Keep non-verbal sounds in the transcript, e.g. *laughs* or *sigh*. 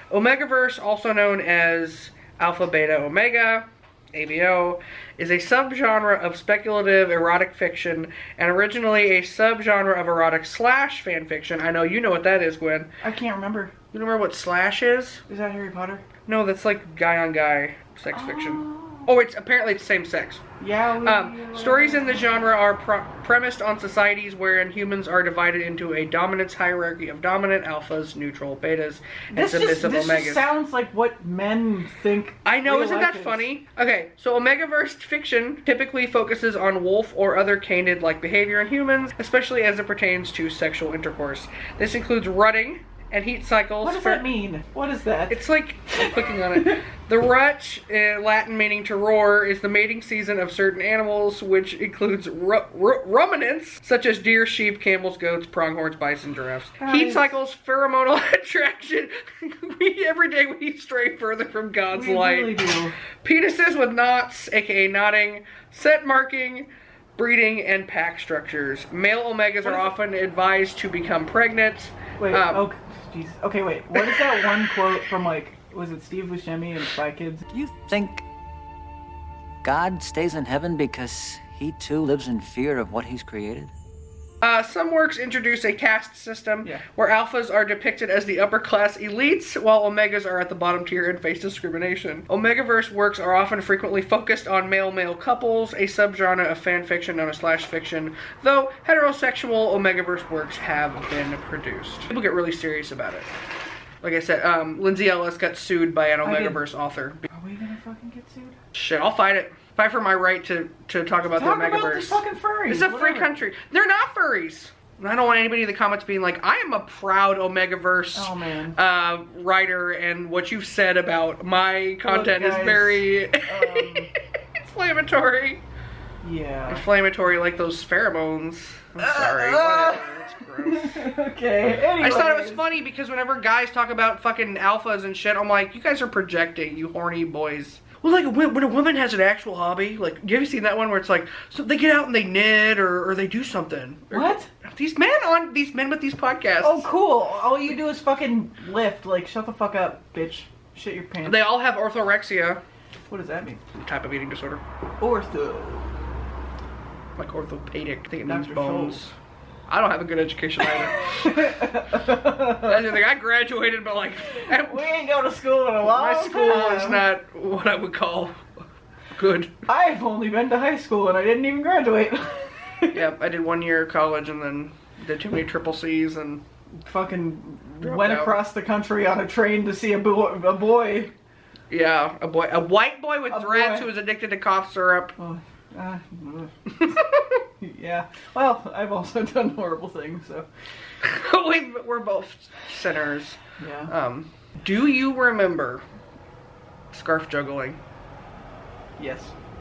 Omegaverse, also known as Alpha Beta Omega, ABO, is a subgenre of speculative erotic fiction and originally a subgenre of erotic slash fan fiction. I know you know what that is, Gwen. I can't remember. You remember what slash is? Is that Harry Potter? No, that's like guy on guy sex fiction. Oh, it's apparently it's same sex. Yeah. We, Um, stories in the genre are pro- premised on societies wherein humans are divided into a dominance hierarchy of dominant alphas, neutral betas, and this just, submissive this omegas. just sounds like what men think. I know, real isn't life that is. funny? Okay, so Omegaverse fiction typically focuses on wolf or other canid like behavior in humans, especially as it pertains to sexual intercourse. This includes rutting and heat cycles. What does for- that mean? What is that? It's like I'm clicking on it. The rut, uh, Latin meaning to roar, is the mating season of certain animals, which includes ru- ru- ruminants such as deer, sheep, camels, goats, pronghorns, bison, giraffes. Heat Guys. cycles, pheromonal *laughs* attraction. we every day we stray further from God's we light really do. penises with knots, aka knotting, scent marking, breeding, and pack structures. Male omegas are often advised to become pregnant. Wait. Um, oh, jeez. Okay, wait. What is that one quote from like? Was it Steve Buscemi and Spy Kids? You think God stays in heaven because he too lives in fear of what he's created? Uh, some works introduce a caste system Yeah. where alphas are depicted as the upper class elites, while omegas are at the bottom tier and face discrimination. Omegaverse works are often frequently focused on male male couples, a subgenre of fan fiction known as slash fiction, though heterosexual Omegaverse works have been produced. People get really serious about it. Like I said, um, Lindsay Ellis got sued by an didn't- Omegaverse author. Are we gonna fucking get sued? Shit, I'll fight it. Fight for my right to, to talk about Talk the Omegaverse. about the fucking furries. It's a free whatever. country. They're not furries. And I don't want anybody in the comments being like, I am a proud Omegaverse Oh, man. Uh, writer, and what you've said about my content is guys, very um, *laughs* inflammatory. *laughs* Yeah. Inflammatory, like those pheromones. I'm sorry. uh. whatever, it's gross. okay. Anyway. I just thought it *laughs* was funny because whenever guys talk about fucking alphas and shit, I'm like, you guys are projecting, you horny boys. Well, like when, when a woman has an actual hobby, like have you seen that one where it's like, so they get out and they knit or, or they do something. Or- What? These men on these men with these podcasts. Oh, cool. All you do is fucking lift. Like, shut the fuck up, bitch. Shit your pants. They all have orthorexia, what does that mean? type of eating disorder, Ortho. like orthopedic. I think it means Dr. bones. Scholl. I don't have a good education either. *laughs* That's the thing. I graduated, but like, at- we ain't go to school in a long my school is time. not what I would call good. I've only been to high school and I didn't even graduate. *laughs* Yep, I did one year of college and then did too many triple C's and Fucking Dropped went out. across the country on a train to see a, bo- a boy. yeah, a boy, a white boy with A dreads boy. who was addicted to cough syrup. *laughs* Oh, ah, ugh. yeah. Well, I've also *laughs* done horrible things, so. we, we're both sinners. Yeah. Um, do you remember scarf juggling yes.